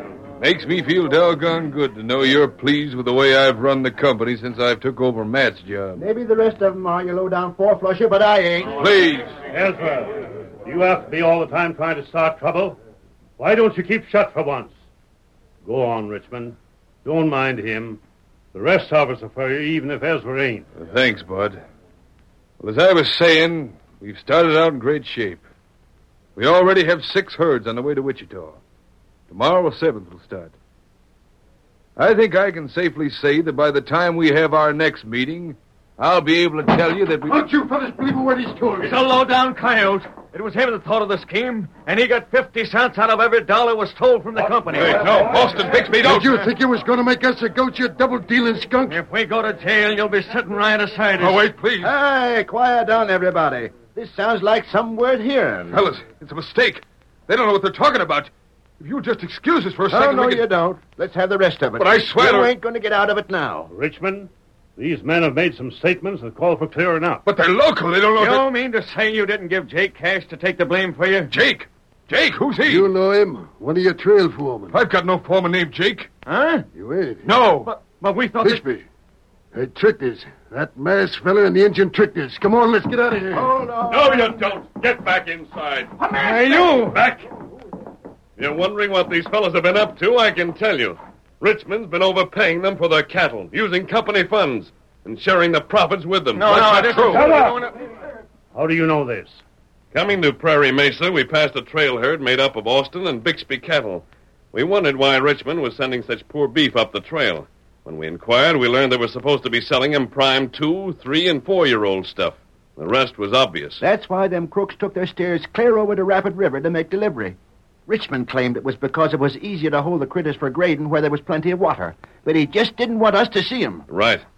makes me feel doggone good to know you're pleased with the way I've run the company since I've took over Matt's job. Maybe the rest of them are, you low-down four-flusher, but I ain't. Please. Ezra, you have to be all the time trying to start trouble. Why don't you keep shut for once? Go on, Richmond. Don't mind him. The rest of us are for you, even if Ezra ain't. Thanks, Bud. Well, as I was saying, we've started out in great shape. We already have six herds on the way to Wichita. Tomorrow, a seventh will start. I think I can safely say that by the time we have our next meeting, I'll be able to tell you that we. Don't you fellas believe a word he's told me. He's a low-down coyote. It was him that thought of the scheme, and he got 50 cents out of every dollar was stole from the company. Hey, no, Boston, Bixby, Did don't. you think you was going to make us a goat, you double-dealing skunk? If we go to jail, you'll be sitting right aside us. Oh, wait, please. Hey, quiet down, everybody. This sounds like some word hearing. Fellas, it's a mistake. They don't know what they're talking about. If you'll just excuse us for a Oh, second. no, we can... you don't. Let's have the rest of it. But I swear You to- ain't going to get out of it now. Richmond, these men have made some statements that call for clearing up. But they're local. They don't know. You if mean to say you didn't give Jake cash to take the blame for you? they- Jake. Jake, who's he? You know him, one of your trail foremen. I've got no foreman named Jake. Huh? You ain't. No. But, but we thought that... Bixby, they tricked us. That masked fella and the engine tricked us. Come on, let's get out of here. Oh. Hold on. No, you don't. Get back inside. Hey, you! Back. You're wondering what these fellas have been up to, I can tell you. Richmond's been overpaying them for their cattle, using company funds, and sharing the profits with them. No, no, this is... Shut up! How do you know this? Coming to Prairie Mesa, we passed a trail herd made up of Austin and Bixby cattle. We wondered why Richmond was sending such poor beef up the trail. When we inquired, we learned they were supposed to be selling them prime two, three, and four year old stuff. The rest was obvious. That's why them crooks took their steers clear over to Rapid River to make delivery. Richmond claimed it was because it was easier to hold the critters for grading where there was plenty of water, but he just didn't want us to see 'em. Right.